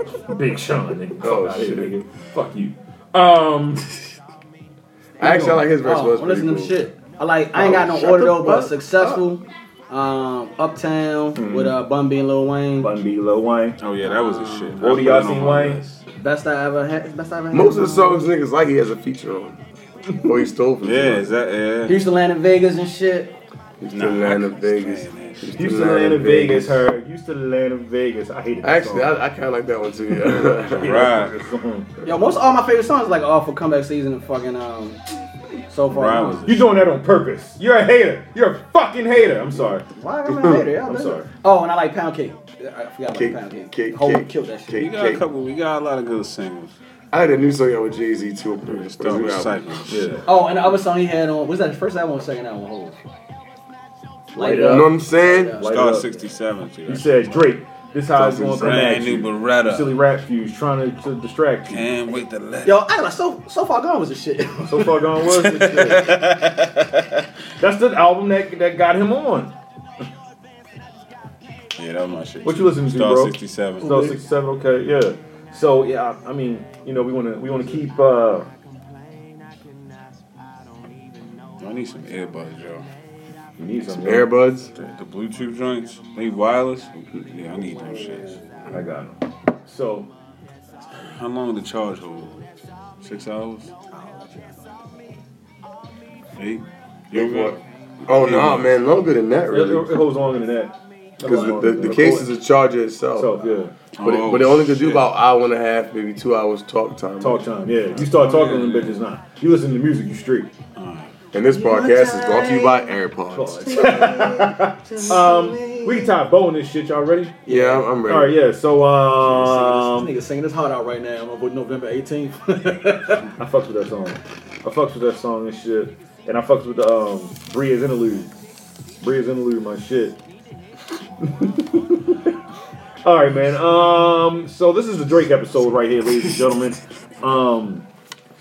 Big Sean, nigga. Oh, Oh, shit, shit. nigga. Fuck you. Um, Actually, I like his verse Oh, was I'm listening pretty to shit. I like. I ain't Oh, got no shut order the though, but fuck successful. Um, Uptown with uh, Bun B and Lil Wayne. Hmm. Bun B, Lil Wayne. Oh yeah, that was his shit. What do y'all seen, Wayne? Best I ever had. Best I ever had. Most of the songs niggas like he has a feature on. Or he stole from Yeah, is that yeah? He used to land in Vegas and shit. He's still land in Vegas. He's Used to land in Vegas, her. Used to land in Vegas. I hated that Actually, song. I, I kind of like that one too. Yeah. Right. Yo, most all my favorite songs like all for comeback season and fucking um. So far, Right. You doing that on purpose. You're a hater. You're a fucking hater. I'm sorry. Why am I a hater? Yeah, I'm listen. sorry. Oh, and I like Pound Cake. I forgot about Cake, Pound Cake. cake, Hold cake, killed that shit. cake, We got a cake. couple. We got a lot of good singles. I had a new song out with Jay Z too. for his Start new with album. Cypress. Yeah. Oh, and the other song he had on was that his first album or second album? Hold. Light You know what I'm saying? Light Star up. 67. too. You said Drake. This how it's going to come Brand at new you. Beretta. You Silly rap fuse trying to, to distract you. Can't wait to let Yo, I like so so far gone was the shit. So far gone was this shit. That's the album that that got him on. Yeah, that was my shit. What you listening to, Star bro? 67. Star 67. Okay, yeah. So yeah, I I mean, you know, we want to we want to keep. uh I need some earbuds, yo. You need some earbuds? The, the Bluetooth joints. They wireless. Mm-hmm. Yeah, I need those shits. I got them. So, how long the charge hold? Six hours. Eight. Eight what? Oh no, man, longer than that It, really. it holds longer than that. Because the, the, the case is a charger itself. Itself, yeah. But, Oh, it, but it only could do shit. about hour and a half, maybe two hours talk time. Talk time, yeah. You start talking to them bitches now. You listen to music, you straight. And this podcast is brought to you by AirPods. Um, we can tie a bow on this shit. Y'all ready? Yeah, I'm- I'm ready. All right, yeah. So, um, this nigga singing his heart out right now on November 18th. I fucks with that song. I fucks with that song and shit. And I fucks with the um, Bria's interlude. Bria's interlude, my shit. All right, man. Um, so this is the Drake episode right here, ladies and gentlemen. Um,